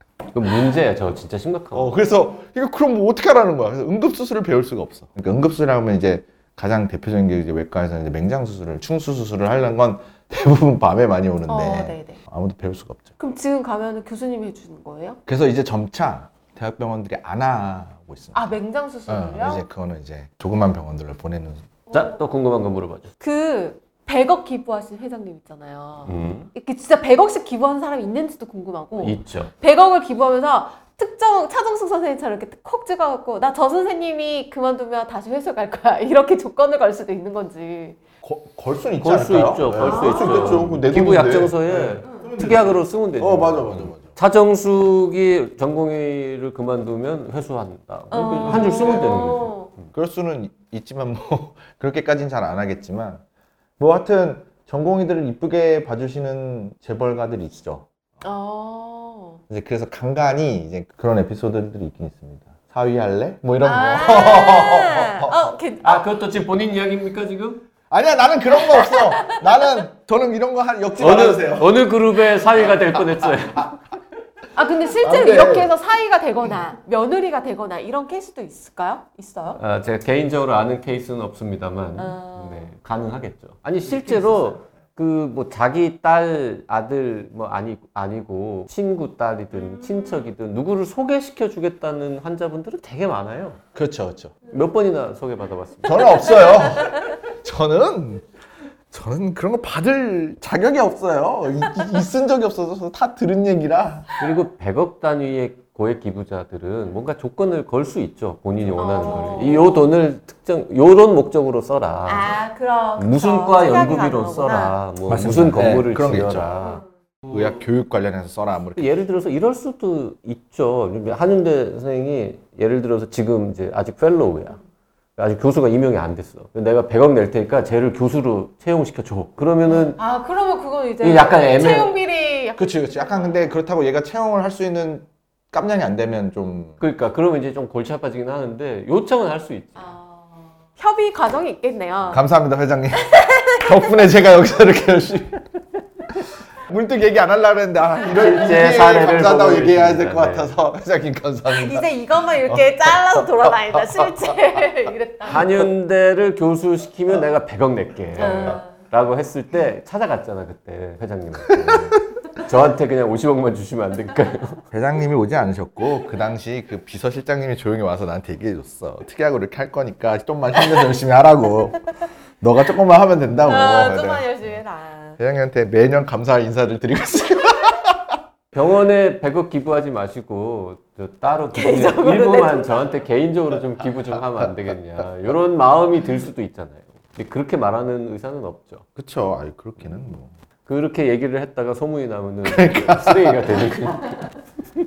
그 문제야 저 진짜 심각한 거 어, 그래서 이거 그럼 뭐 어떻게 하라는 거야? 그래서 응급 수술을 배울 수가 없어. 그러니까 응급 수술하면 이제 가장 대표적인 게 이제 외과에서 이제 맹장 수술을 충수 수술을 하려는 건 대부분 밤에 많이 오는데 어, 네, 네. 아무도 배울 수가 없죠. 그럼 지금 가면 교수님이 해주는 거예요? 그래서 이제 점차 대학병원들이 안 하고 있어요. 아, 맹장 어, 수술을요? 이제 그거는 이제 조그만 병원들을 보내는 자또 궁금한 거 물어봐줘 그 100억 기부하신 회장님 있잖아요. 음, 이렇게 진짜 100억씩 기부하는 사람이 있는지도 궁금하고 어. 있죠 100억을 기부하면서 특정 차정숙 선생님 처럼 이렇게 콕 찍어갖고 나 저 선생님이 그만두면 다시 회수 갈 거야 이렇게 조건을 걸 수도 있는 건지 거- 걸 수는 있지 걸 수 않을까요? 있죠 네, 걸 수 걸수 있겠죠. 그거 내 있죠 기부 돈인데. 네. 약정서에 특약으로 쓰면 되죠 어 맞아 맞아 맞아. 차정숙이 전공의를 그만두면 회수한다 어. 한 줄 쓰면 되는 거죠 그럴 수는 있- 있지만 뭐 그렇게까지는 잘 안 하겠지만 뭐 하여튼 전공의들을 이쁘게 봐주시는 재벌가들이 있죠. 어. 이제 그래서 간간히 이제 그런 에피소드들이 있긴 있습니다. 사위 할래? 뭐 이런 아, 거. 어, 괜- 아 그것도 지금 본인 이야기입니까 지금? 아니야 나는 그런 거 없어. 나는 저는 이런 거 한 역지 말아주세요. 어느 그룹의 사위가 될 뻔했어요 아, 근데 실제로 안 돼. 이렇게 해서 사이가 되거나 며느리가 되거나 이런 케이스도 있을까요? 있어요? 아, 제가 개인적으로 아는 케이스는 없습니다만 아. 음, 네, 가능하겠죠. 아니 실제로 그 뭐 자기 딸 아들 뭐 아니 아니고 친구 딸이든 음. 친척이든 누구를 소개시켜 주겠다는 환자분들은 되게 많아요. 그렇죠 그렇죠. 몇 번이나 소개받아봤습니다. 저는 없어요. 저는 저는 그런 거 받을 자격이 없어요. 이- 이- 있은 적이 없어서 다 들은 얘기라. 그리고 100억 단위의 고액 기부자들은 뭔가 조건을 걸 수 있죠. 본인이 원하는 어. 걸. 이요 돈을 특정 요런 목적으로 써라. 아, 그럼. 무슨 그쵸. 과 생각이 연구비로 가는 거구나. 써라. 뭐 맞습니다. 무슨 네, 건물을 그런 게 있죠. 지어라. 의학 교육 관련해서 써라 뭐 이렇게. 예를 들어서 이럴 수도 있죠. 그러니까 한윤대 선생이 예를 들어서 지금 이제 아직 펠로우야. 아직 교수가 임명이 안 됐어. 내가 100억 낼 테니까 쟤를 교수로 채용시켜 줘. 그러면은 아, 그러면 그건 이제 이게 약간 애매- 채용 비리 약간 그렇지 그렇지. 약간 근데 그렇다고 얘가 채용을 할 수 있는 깜냥이 안 되면 좀 그러니까 그러면 이제 좀 골치 아파지긴 하는데 요청은 할 수 있지. 아, 협의 과정이 있겠네요. 감사합니다 회장님. 덕분에 제가 여기서 이렇게 열심히 문득 얘기 안 하려고 했는데 아, 이런 실제 이게 사례를 감사하다고 보고 얘기해야 될 것 계십니다. 네. 같아서 회장님 감사합니다. 이제 이것만 이렇게 잘라서 돌아다니다 실제 이랬다. 한윤대를 교수시키면 내가 100억 낼게. 아. 라고 했을 때 찾아갔잖아, 그때 회장님한테. 저한테 그냥 50억만 주시면 안 될까요? 회장님이 오지 않으셨고 그 당시 그 비서실장님이 조용히 와서 나한테 얘기해줬어. 특이하고 이렇게 할 거니까 좀만 힘내서 열심히 하라고. 너가 조금만 하면 된다고. 아, 그래서 좀만 열심히 해라. 회장님한테 매년 감사의 인사를 드리고 있어요. 병원에 100억 기부하지 마시고 저 따로 기부 개인적으로 일부만 저한테 개인적으로 좀 기부 좀 하면 안 되겠냐 이런 마음이 들 수도 있잖아요. 근데 그렇게 말하는 의사는 없죠. 그쵸. 아이 그렇게는 뭐. 그렇게 얘기를 했다가 소문이 나면은 그러니까. 쓰레기가 되는 거예요.